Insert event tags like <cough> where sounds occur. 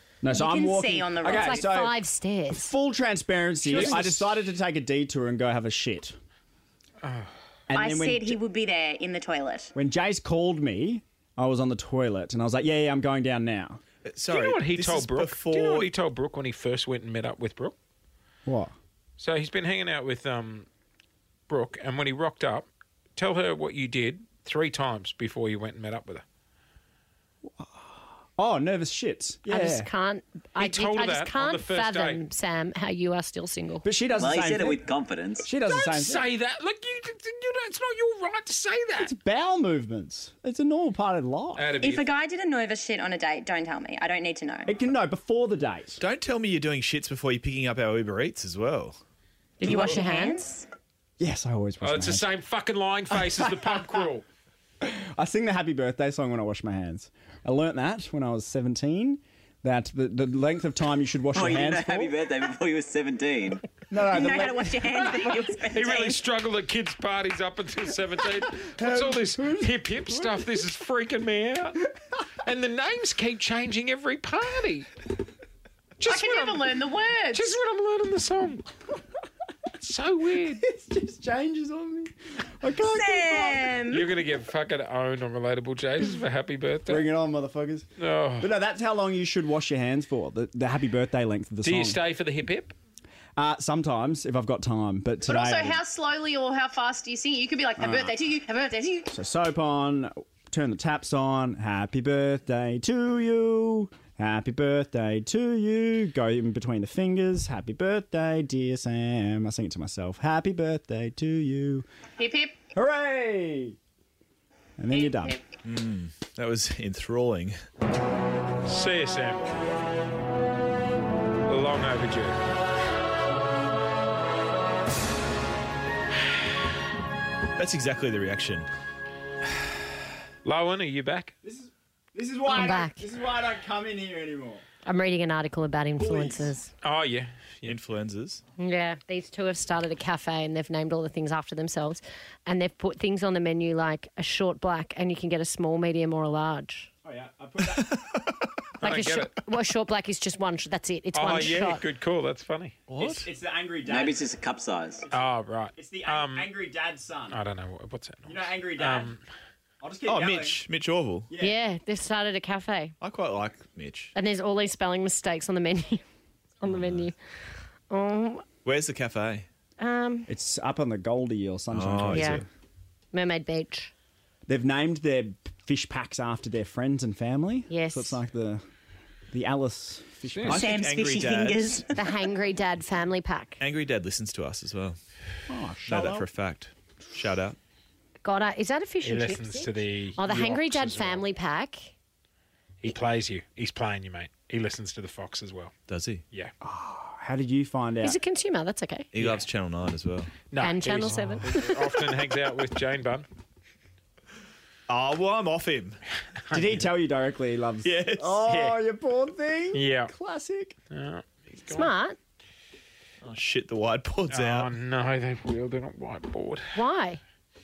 no, so You I'm can walking. see on the Okay, right. like so five stairs. full transparency, wasn't I a- decided to take a detour and go have a shit. Ah. And I then when said J- he would be there in the toilet. when Jace called me, I was on the toilet and I was like, "Yeah, yeah, I'm going down now." Uh, Do Sorry. you know what he this is told Brooke? Before Do you know what he told Brooke when he first went and met up with Brooke? What? So he's been hanging out with um, Brooke, and when he rocked up, tell her what you did three times before you went and met up with her. Oh, nervous shits. Yeah. I just can't. I, ju- told I her just that on the can't first fathom, date. Sam, how you are still single. but she does Well, the he same said it thing. with confidence. she does the Don't same thing. say that. Look, you, you know, it's not your right to say that. It's bowel movements. It's a normal part of life. That'd be- If a guy did a nervous shit on a date, don't tell me. I don't need to know. it can no before the date. Don't tell me you're doing shits before you're picking up our Uber Eats as well. Did you wash your hands? Yes, I always wash Oh, my it's the hands. same fucking lying face as the pub <laughs> crawl. I sing the happy birthday song when I wash my hands. I learnt that when I was 17. That the, the length of time you should wash Oh, your you didn't hands know for. happy birthday before you were 17. no, no, You the know how length- to wash your hands. but you're He really 17. struggled at kids' parties up until 17. What's all this hip hip stuff? This is freaking me out. And the names keep changing every party. I Just can when never I'm- learn the words. Just when I'm learning the song. It's so weird. it <laughs> just changes on me. I can't Sam. You're going to get fucking owned on Relatable Jays for happy Bring birthday. it on, motherfuckers. Oh. But no, that's how long you should wash your hands for. The, the happy birthday length of the Do song. you stay for the hip hip? uh, sometimes, if I've got time, but today. But also, I didn't. how slowly or how fast do you sing? it? You could be like, "Happy birthday to you! Happy birthday to you!" So soap on, turn the taps on. Happy birthday to you. Happy birthday to you. Go in between the fingers. Happy birthday, dear Sam. I sing it to myself. Happy birthday to you. Hip hip. Hooray! And then you're done. That was <laughs> enthralling. See you, Sam. Long overdue. That's exactly the reaction. Lowen, are you back? This is why I'm I don't- back. this is why I don't come in here anymore. Mm-hmm. I'm reading an article about influencers. Oh, yeah. Influenzas. Yeah, these two have started a cafe and they've named all the things after themselves. And they've put things on the menu like a short black, and you can get a small, medium, or a large. Oh yeah, I put <laughs> that. Like don't a get short, it. well, a short black is just one. Sh- that's it. It's one Oh, yeah. shot. Good call. That's funny. it's, it's the angry dad. Maybe it's just a cup size. Oh, right. Um, angry dad's son. uh, I don't know. what- What's that? noise? angry dad. Um, I'll just keep Oh, Mitch. Mitch Orville. Yeah. they've started a cafe, I quite like Mitch. and there's all these spelling mistakes on the menu. <laughs> on the menu. Oh, Where's the cafe? um, It's up on the Goldie or Sunshine. Oh, Coast. yeah, it? Mermaid Beach. They've named their fish packs after their friends and family. Yes. So it's like the the Alice fish pack. I think Sam's Angry fishy Dad- fingers. The Hangry Dad Family Pack. Angry Dad listens to us as well. Oh, Know shut that up. for a fact. Shout out. God, I, is that a fish He and listens chips? to the. oh, the Hangry Yorks Dad as well. Family Pack. He plays you. He's playing you, mate. He listens to the Fox as well. Does he? Yeah. How did you find out? He's a consumer. That's okay. He loves Channel 9 as well. No, and he's- Channel Seven. often hangs out with Jane Bunn. Oh, well, I'm off him. <laughs> did he tell you directly he loves? Yes. Oh, Yeah. you poor thing. Yeah. Classic. Smart. Oh, shit, <laughs> the whiteboard's Oh out. no, they wheeled on a whiteboard. Why?